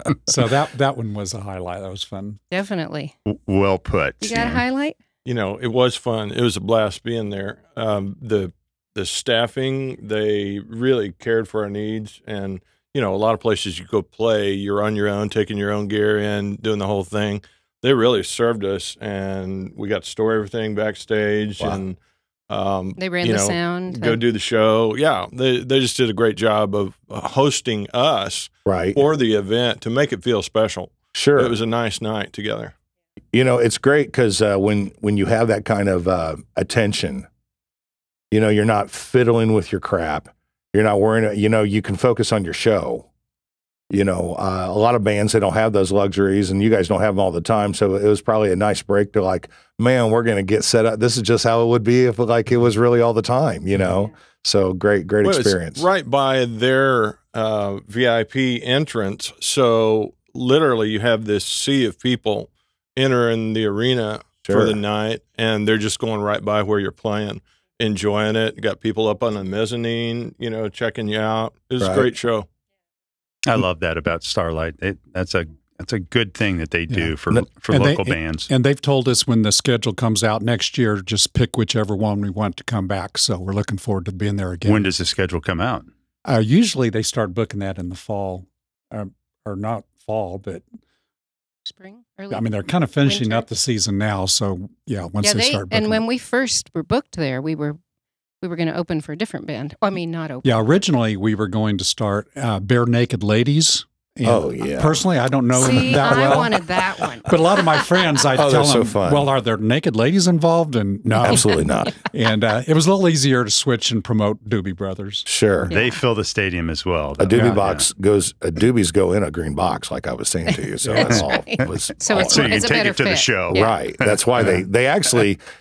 so that that one was a highlight. That was fun. Definitely. W- Well put. You got a highlight? you know, it was fun. It was a blast being there. Um, the the staffing, they really cared for our needs, and you know, a lot of places you go play, you're on your own, taking your own gear in, doing the whole thing. They really served us, and we got to store everything backstage, Wow. and um, They ran you the know, sound. Go do the show. Yeah, they they just did a great job of uh, hosting us right. for the event to make it feel special. Sure. It was a nice night together. you know it's great because uh, when when you have that kind of uh, attention you know you're not fiddling with your crap you're not worrying you know you can focus on your show you know, uh, a lot of bands they don't have those luxuries, and you guys don't have them all the time. So it was probably a nice break to like, man, we're going to get set up. This is just how it would be if like it was really all the time, you know. So great, great Well, experience. right by their uh, VIP entrance. So literally, you have this sea of people entering the arena for the night, and they're just going right by where you're playing, enjoying it. You got people up on the mezzanine, you know, checking you out. It was Right. a great show. I love that about Starlight. It, that's a that's a good thing that they do Yeah. for And- for and they- local bands. And they've told us when the schedule comes out next year, just pick whichever one we want to come back. So we're looking forward to being there again. when does the schedule come out? uh, usually they start booking that in the fall, um, or not fall, but Spring, early. I mean they're kind of finishing Winter. up the season now. So yeah, once yeah, they, they, start booking, and when we first were booked there, we were we were going to open for a different band. I mean, not open. yeah, originally we were going to start uh, Barenaked Ladies. And Oh, yeah. Personally, I don't know See, that I well. wanted that one. but a lot of my friends, I Oh, tell they're so them, fun. "Well, are there naked ladies involved?" And no, Absolutely not. and uh, it was a little easier to switch and promote Doobie Brothers. Sure. They fill the stadium as well. A doobie Yeah. box goes. A doobies go in a green box, like I was saying to you. So That's all right. was So all it's- So you can It's a take it to the show. Yeah. Right. That's why they they actually